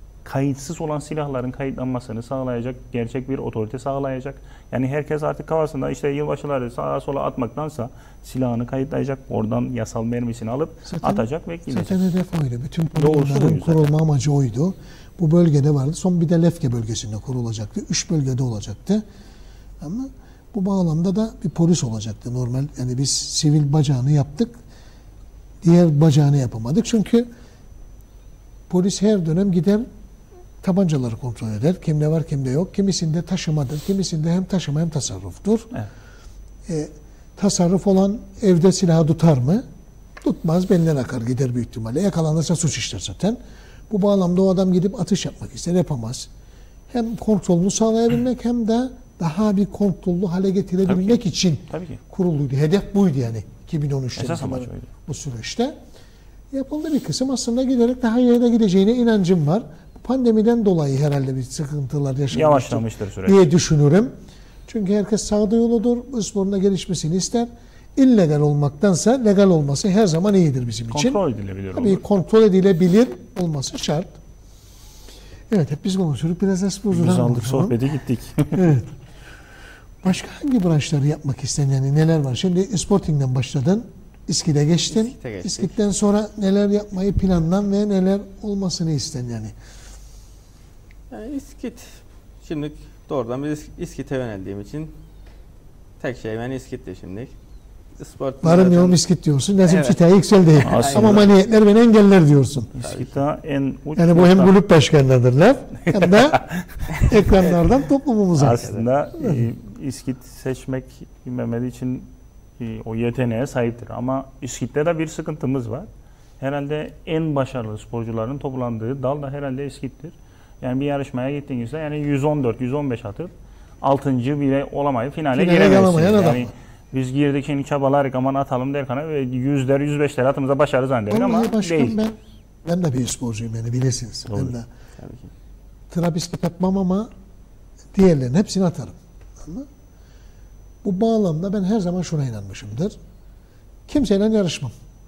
Kayıtsız olan silahların kayıtlanmasını sağlayacak, gerçek bir otorite sağlayacak. Yani herkes artık kafasında işte yılbaşıları sağa sola atmaktansa silahını kayıtlayacak, oradan yasal mermisini alıp Zaten- atacak ve gidecek. Zaten hedef oydu. Bütün zaten. kurulma amacı oydu. Bu bölgede vardı. Son bir de Lefke bölgesinde kurulacaktı. Üç bölgede olacaktı. Ama bu bağlamda da bir polis olacaktı normal. Yani biz sivil bacağını yaptık. Diğer bacağını yapamadık. Çünkü polis her dönem gider tabancaları kontrol eder. Kimde var kimde yok. Kimisinde taşımadır. Kimisinde hem taşıma hem tasarruftur. Evet. E, tasarruf olan evde silahı tutar mı? Tutmaz, beline akar gider büyük ihtimalle. Yakalanırsa suç işler zaten. Bu bağlamda o adam gidip atış yapmak ister, yapamaz. Hem kontrolünü sağlayabilmek hem de daha bir kontrollü hale getirebilmek için Tabii ki. kuruluydu. Hedef buydu yani 2013'te Esas amaç itibaren oydu. bu süreçte. Yapıldı bir kısım aslında giderek daha ileri gideceğine inancım var. Pandemiden dolayı herhalde bir sıkıntılar yaşanmıştır Yavaşlamıştır süreç. diye düşünürüm. Çünkü herkes sağda yoludur. Sporun da gelişmesini ister. İllegal olmaktansa legal olması her zaman iyidir bizim için. Kontrol edilebilir Tabii olur. kontrol edilebilir olması şart. Evet hep biz konuşuyoruz. Biraz da Biz sporcular aldık sohbeti gittik. Evet. Başka hangi branşları yapmak isteyen yani neler var? Şimdi Sporting'den başladın. İSKİ'de geçtin. İSKİ'de. İSKİ'den sonra neler yapmayı planlan ve neler olmasını isten yani. Yani İskit. Şimdi doğrudan biz İskit'e yöneldiğim için tek şey ben İskit'ti şimdi. Sport Varım zaten- yoğum İSKİT diyorsun. Nazım Evet. çıtaya yükseldi. Ama maliyetler beni engeller diyorsun. İskita en uç Yani bu hem nokta. kulüp başkanlarıdırlar hem de ekranlardan toplumumuza. Aslında e, İskit seçmek Mehmet için e, o yeteneğe sahiptir. Ama İskit'te de bir sıkıntımız var. Herhalde en başarılı sporcuların toplandığı dal da herhalde İskit'tir. Yani bir yarışmaya gittiğinizde yani 114-115 atıp 6. bile olamayıp finale, Finale giremezsiniz. Yani biz girdik şimdi çabalarız aman atalım derken ve 100'ler 105'ler atımıza başarı zannederdik ama Vallahi başkan değil. ben ben de bir sporcuyum yani bilirsiniz. Doğru. Ben de Tabii ki. trapist atmam ama diğerlerini hepsini atarım. Ama bu bağlamda ben her zaman şuna inanmışımdır. Kimseyle yarışmam.